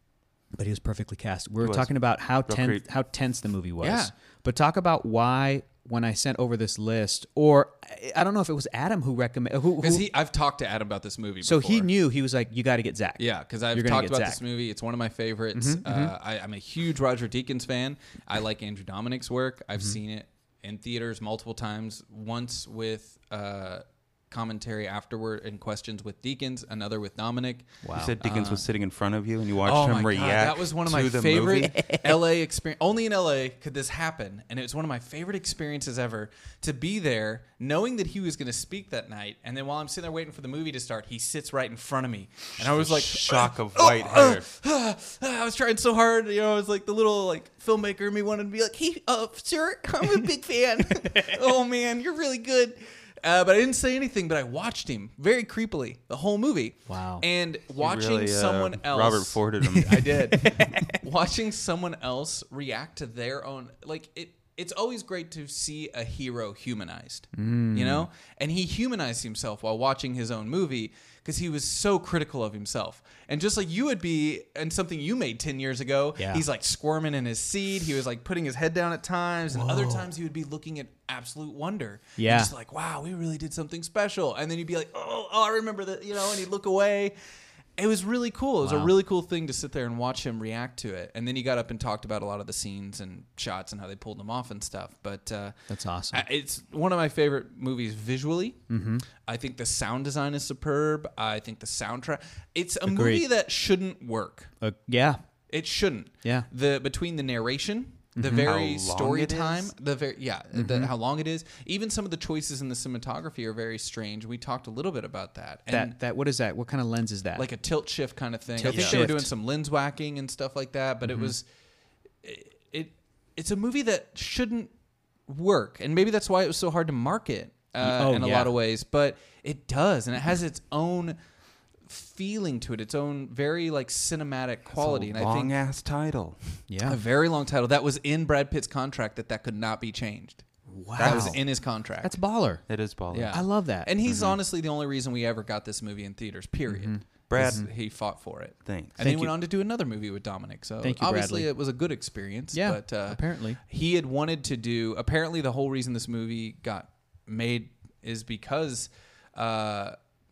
but he was perfectly cast. We were was. talking about how Real tense creep. how tense the movie was. Yeah. But talk about why when I sent over this list, or I- I don't know if it was Adam who recommended who, Because who he, I've talked to Adam about this movie. so he before. knew he was like, you got to get Zach. Yeah, because I've You're gonna talked get Mm-hmm, about Zach. this movie. It's one of my favorites. uh, I, I'm a huge Roger Deakins fan. I like Andrew Dominic's work. Mm-hmm. I've seen it in theaters multiple times. Once with uh, commentary afterward and questions with Deakins. Another with Dominic. Wow. You said uh, Dickens was sitting in front of you and you watched Oh him my react. god, that was one of to my the favorite movie. LA experience. Only in LA could this happen, and it was one of my favorite experiences ever to be there, knowing that he was going to speak that night. And then while I'm sitting there waiting for the movie to start, he sits right in front of me, and I was like, shock of Oh, white hair. "Ah, I was trying so hard, you know. I was like the little like filmmaker in me wanted to be like, "Hey, uh, sir, I'm a big fan. oh man, you're really good." Uh, but I didn't say anything. But I watched him very creepily the whole movie. Wow. And watching Really, uh, someone else, Robert Forded him. I did. Watching someone else react to their own like it it's always great to see a hero humanized. Mm. You know? And he humanized himself while watching his own movie because he was so critical of himself. And just like you would be and something you made 10 years ago, Yeah. he's like squirming in his seat. He was like putting his head down at times and other times he would be looking at absolute wonder. And Yeah. just like, "Wow, we really did something special." And then you'd be like, "Oh, oh I remember that," you know, and he'd look away. It was really cool. It was a really cool thing to sit there and watch him react to it. And then he got up and talked about a lot of the scenes and shots and how they pulled them off and stuff. But uh, That's awesome. I- it's one of my favorite movies visually. Mm-hmm. I think the sound design is superb. I think the soundtrack. It's a movie that shouldn't work. Uh, yeah. It shouldn't. Yeah. Mm-hmm. The between the narration, the very How long story it time, is? the very yeah, the, how long it is. Even some of the choices in the cinematography are very strange. We talked a little bit about that. And That that what is that? What kind of lens is that? like a tilt shift kind of thing. Tilt I think they were shift. Mm-hmm. doing some lens whacking and stuff like that, but it was it, it it's a movie that shouldn't work, and maybe that's why it was so hard to market uh, oh, in a yeah. lot of ways. But it does, and it has its own feeling to it, its own very like cinematic quality, and I Long think ass title. yeah. a very long title that was in Brad Pitt's contract that that could not be changed. Wow. That was in his contract. That's baller. Mm-hmm. It is baller. yeah, I love that. Mm-hmm. and he's honestly the only reason we ever got this movie in theaters. Period. Brad, 'Cause he fought for it. thanks. And he went on to do another movie with Dominic. So Thank you, obviously Bradley. it was a good experience. Yeah, But uh, apparently. he had wanted to do. Apparently the whole reason this movie got made is because uh,